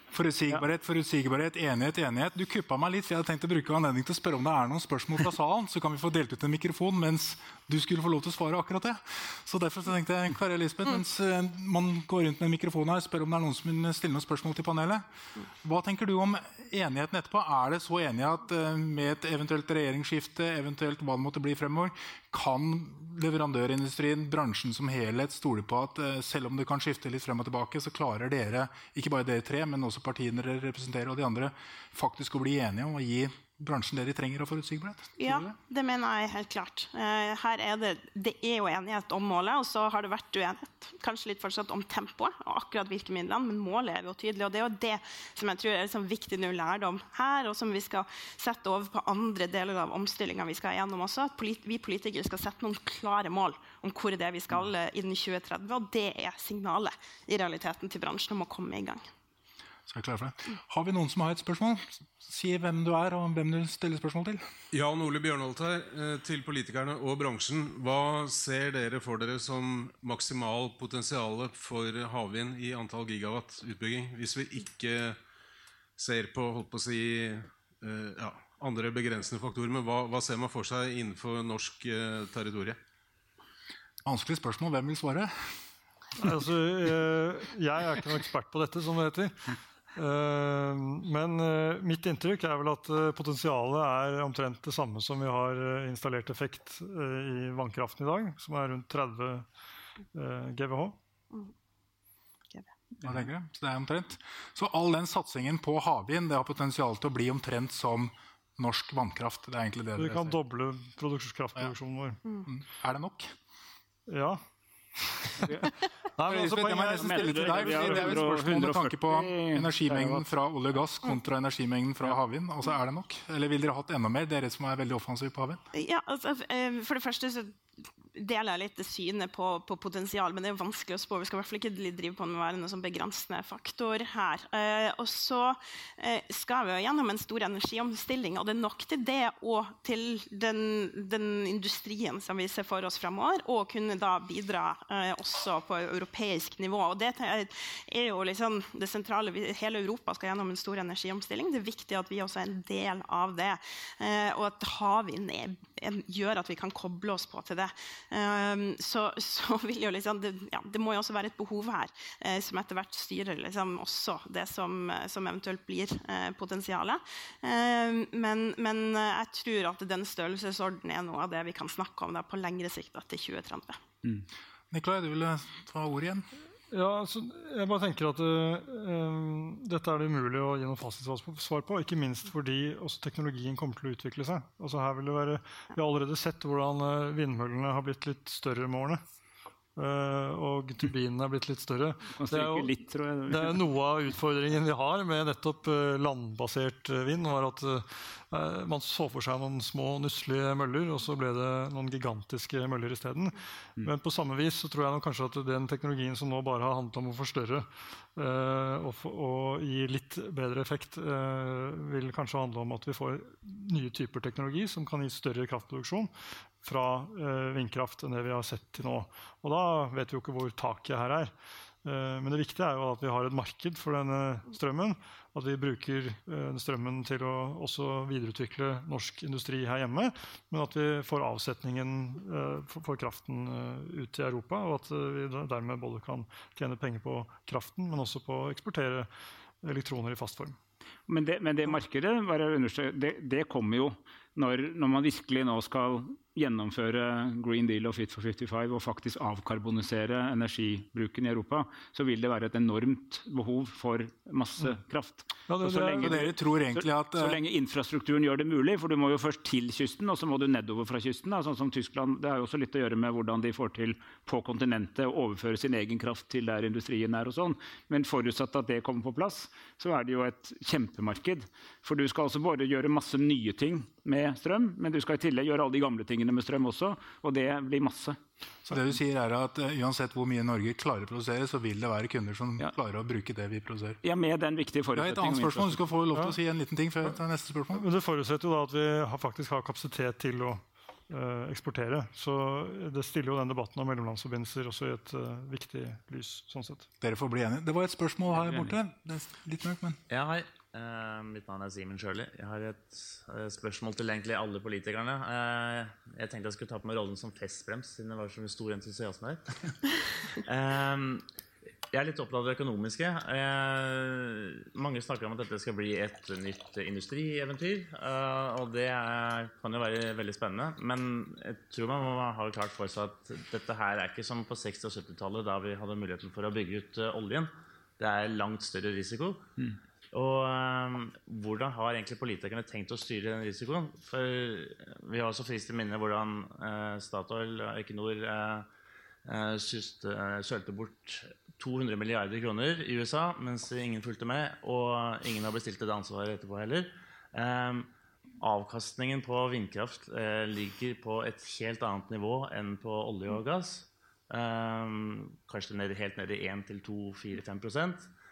Forutsigbarhet, forutsigbarhet, enighet, enighet. Du kuppa meg litt, for jeg hadde tenkt å bruke anledning til å spørre om det er noen spørsmål fra salen. Så kan vi få delt ut en mikrofon mens du skulle få lov til å svare akkurat det. Så derfor så tenkte jeg, Kari Elisabeth, mens eh, man går rundt med en mikrofon her, spør om det er noen som vil stille noen spørsmål til panelet. Hva tenker du om enigheten etterpå? Er det så enige at eh, med et eventuelt regjeringsskifte, eventuelt hva det måtte bli fremover, kan leverandørindustrien, bransjen som helhet, stole på at eh, selv om det kan skifte litt frem og tilbake, så klarer dere, ikke bare dere tre, men også partiene dere representerer og de andre, faktisk å bli enige om å gi bransjen det de trenger av forutsigbarhet? Ja, det mener jeg helt klart. Eh, her er det, det er jo enighet om målet, og så har det vært uenighet. Kanskje litt fortsatt om tempoet og akkurat virkemidlene, men målet er jo tydelig. Og det er jo det som jeg tror er liksom viktig nå lærdom her, og som vi skal sette over på andre deler av omstillinga vi skal gjennom også. At vi politikere skal sette noen klare mål om hvor det er vi skal eh, innen 2030, og det er signalet i realiteten til bransjen om å komme i gang. Så er jeg klar for det. Har vi noen som har et spørsmål? Si hvem du er, og hvem du stiller spørsmål til. Jan Ole Bjørnholt her. Eh, til politikerne og bransjen. Hva ser dere for dere som maksimal potensial for havvind i antall gigawatt utbygging? Hvis vi ikke ser på, holdt på å si, eh, ja, andre begrensende faktorer. Men hva, hva, ser man for seg innenfor norsk eh, territorie? Vanskelig spørsmål. Hvem vil svare? Altså, jeg er ikke noen ekspert på dette, som det heter. Eh, men eh, mitt inntrykk er vel at eh, potensialet er omtrent det samme som vi har installert effekt i vannkraften i dag, som er rundt 30 GWh. Så det er omtrent. Så all den satsingen på havvind har potensial til å bli omtrent som norsk vannkraft. Det er egentlig det Vi kan doble produksjonskraftproduksjonen vår. Mm. Er det nok? Ja. Nei, men også, jeg må til deg, Det er et spørsmål med tanke på energimengden fra olje og gass kontra energimengden fra havvind. Altså, er det nok? Eller vil dere hatt enda mer, dere som er veldig offensive på havvind? Ja, altså, eh, for det første så deler jeg litt det synet på, på, potensial, men det er vanskelig å spå. Vi skal i hvert fall ikke drive på med å være noen sånn begrensende faktor her. Eh, og så eh, skal vi gjennom en stor energiomstilling, og det er nok til det og til den, den industrien som vi ser for oss fremover, og kunne da bidra eh, også på europeisk nivå. Og det er jo liksom det sentrale. Hele Europa skal gjennom en stor energiomstilling. Det er viktig at vi også er en del av det, eh, og at havvind gjør at vi kan koble oss på til det. Um, så, så, vil jo liksom det, ja, det, må jo også være et behov her eh, som etter hvert styrer liksom også det som, som eventuelt blir eh, potensialet. Eh, men, men, jeg tror at den størrelsesorden er noe av det vi kan snakke om da, på lengre sikt etter 2030. Mm. Nikolai, du ville ta ordet igjen? Ja, så jeg bare tenker at uh, Dette er det umulig å gi noe fasitsvar på. Ikke minst fordi også teknologien kommer til å utvikle seg. Altså her vil det være, vi har allerede sett hvordan uh, vindmøllene har blitt litt større med årene. Uh, og turbinene er blitt litt større. Det er, jo, litt, det er noe av utfordringen vi har med nettopp landbasert vind. var at Man så for seg noen små, nusselige møller, og så ble det noen gigantiske møller isteden. Mm. Men på samme vis så tror jeg kanskje at den teknologien som nå bare har handlet om å forstørre og, og, gi litt bedre effekt, vil kanskje handle om at vi får nye typer teknologi som kan gi større kraftproduksjon fra uh, vindkraft enn det vi har sett til nå. Og da vet vi jo ikke hvor taket her er. Men det viktige er jo at vi har et marked for denne strømmen, at vi bruker eh, strømmen til å også videreutvikle norsk industri her hjemme, men at vi får avsetningen eh, for kraften eh, ut til Europa, og at vi dermed både kan tjene penger på kraften, men også på å eksportere elektroner i fast form. Men det, men det markedet det, det kommer jo når, når man virkelig nå skal gjennomføre Green Deal og Fit for 55 og faktisk avkarbonisere energibruken i Europa, så vil det være et enormt behov for masse mm. kraft. Ja, det, så, lenge, dere tror egentlig at, så, så, lenge infrastrukturen gjør det mulig, for du må jo først til kysten, og så må du nedover fra kysten. Da, sånn som Tyskland, Det har jo også litt å gjøre med hvordan de får til på kontinentet å overføre sin egen kraft til der industrien er. og sånn. Men forutsatt at det kommer på plass, så er det jo et kjempemarked. For du skal altså bare gjøre masse nye ting med strøm, men du skal i tillegg gjøre alle de gamle tingene med strøm også, og det blir masse. Så det du sier er at uh, Uansett hvor mye Norge klarer å produsere, så vil det være kunder som ja. klarer å bruke det vi produserer? Ja, med den viktige forutsetningen. Ja, et annet spørsmål. Du skal få lov til å si en liten ting før jeg tar neste spørsmål. Men Det forutsetter jo da at vi har, faktisk har kapasitet til å uh, eksportere. Så det stiller jo den debatten om mellomlandsforbindelser også i et uh, viktig lys. sånn sett. Dere får bli enige. Det var et spørsmål her borte. Det er litt mørkt, men... Ja, hei. Uh, mitt navn er Simen Sjøli. Jeg har et uh, spørsmål til egentlig alle politikerne. Uh, jeg tenkte jeg skulle ta på meg rollen som festbrems, siden det var så stor entusiasme her. jeg er litt opptatt av det økonomiske. mange snakker om at dette skal bli et nytt industrieventyr. og det er, kan jo være veldig spennende. Men jeg tror man må ha klart for seg at dette her er ikke som på 60- og 70-tallet, da vi hadde muligheten for å bygge ut oljen. Det er langt større risiko. Mm. Og um, Hvordan har egentlig politikerne tenkt å styre den risikoen? For Vi har også friskt i minne hvordan uh, Statoil og Equinor uh, uh, sølte bort 200 milliarder kroner i USA mens ingen fulgte med, og ingen har bestilt det ansvaret etterpå heller. Um, avkastningen på vindkraft ligger på et helt annet nivå enn på olje og gass. Um, kanskje ned, helt ned i 1-2-4-5 Uh,